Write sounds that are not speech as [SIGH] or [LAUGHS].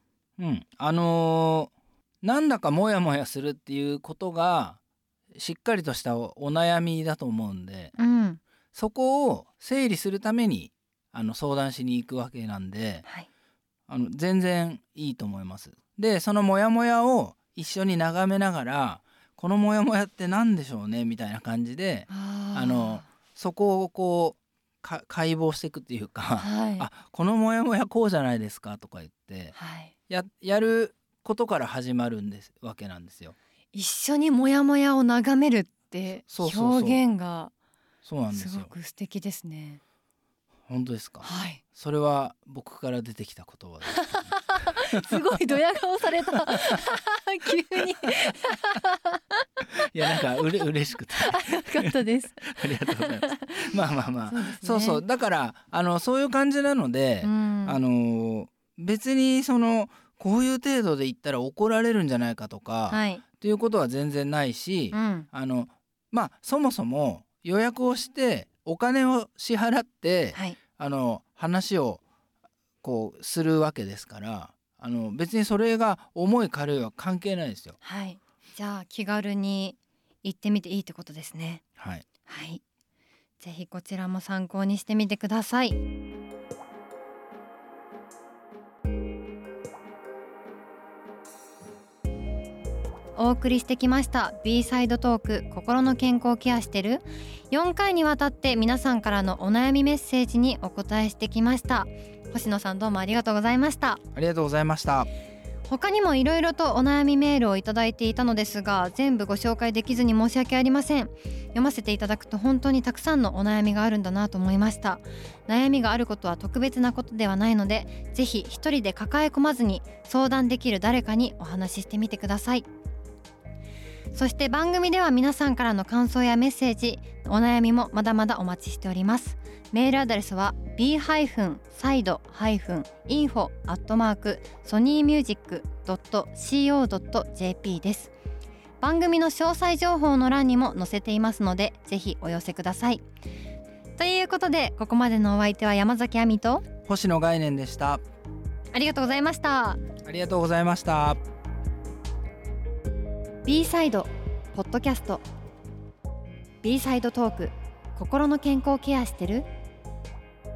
うん、あのーなんだかモヤモヤするっていうことがしっかりとしたおお悩みだと思うんでうん、そこを整理するためにあの相談しに行くわけなんではい、あの全然いいと思います。でそのモヤモヤを一緒に眺めながらこのモヤモヤって何でしょうねみたいな感じであのそこをこうか解剖していくっていうかはい、あこのモヤモヤこうじゃないですかとか言ってはい、ややることから始まるんですわけなんですよ。一緒にモヤモヤを眺めるって表現がす。ごく素敵ですね。本当ですか？はい、それは僕から出てきた言葉です。[LAUGHS] すごいドヤ顔された [LAUGHS] 急にいやなんかうれ嬉しくてよかったです。[LAUGHS] ありがとうございます。まあまあまあ。そうね。そうそうだからあのそういう感じなので、うん、あの別にそのこういう程度で言ったら怒られるんじゃないかとか、はい、っていうことは全然ないし、うん、あのまあそもそも予約をしてお金を支払って、はい、あの話をこうするわけですからあの別にそれが重い軽いは関係ないですよ。はい。じゃあ気軽に行ってみていいってことですね。はい、はい。ぜひこちらも参考にしてみてください。お送りしてきました。B サイドトーク心の健康ケアしてる。4回にわたって皆さんからのお悩みメッセージにお答えしてきました。星野さんどうもありがとうございました。ありがとうございました。他にもいろいろとお悩みメールをいただいていたのですが全部ご紹介できずに申し訳ありません。読ませていただくと本当にたくさんのお悩みがあるんだなと思いました。悩みがあることは特別なことではないのでぜひ一人で抱え込まずに相談できる誰かにお話ししてみてくださいそして番組では皆さんからの感想やメッセージお悩みもまだまだお待ちしておりますメールアドレスは b-side-info アットマークソニーミュージック .co.jp です番組の詳細情報の欄にも載せていますのでぜひお寄せくださいということでここまでのお相手は山崎亜美と星野概念でした。ありがとうございましたありがとうございました。B サイドポッドキャスト B サイドトーク心の健康ケアしてる？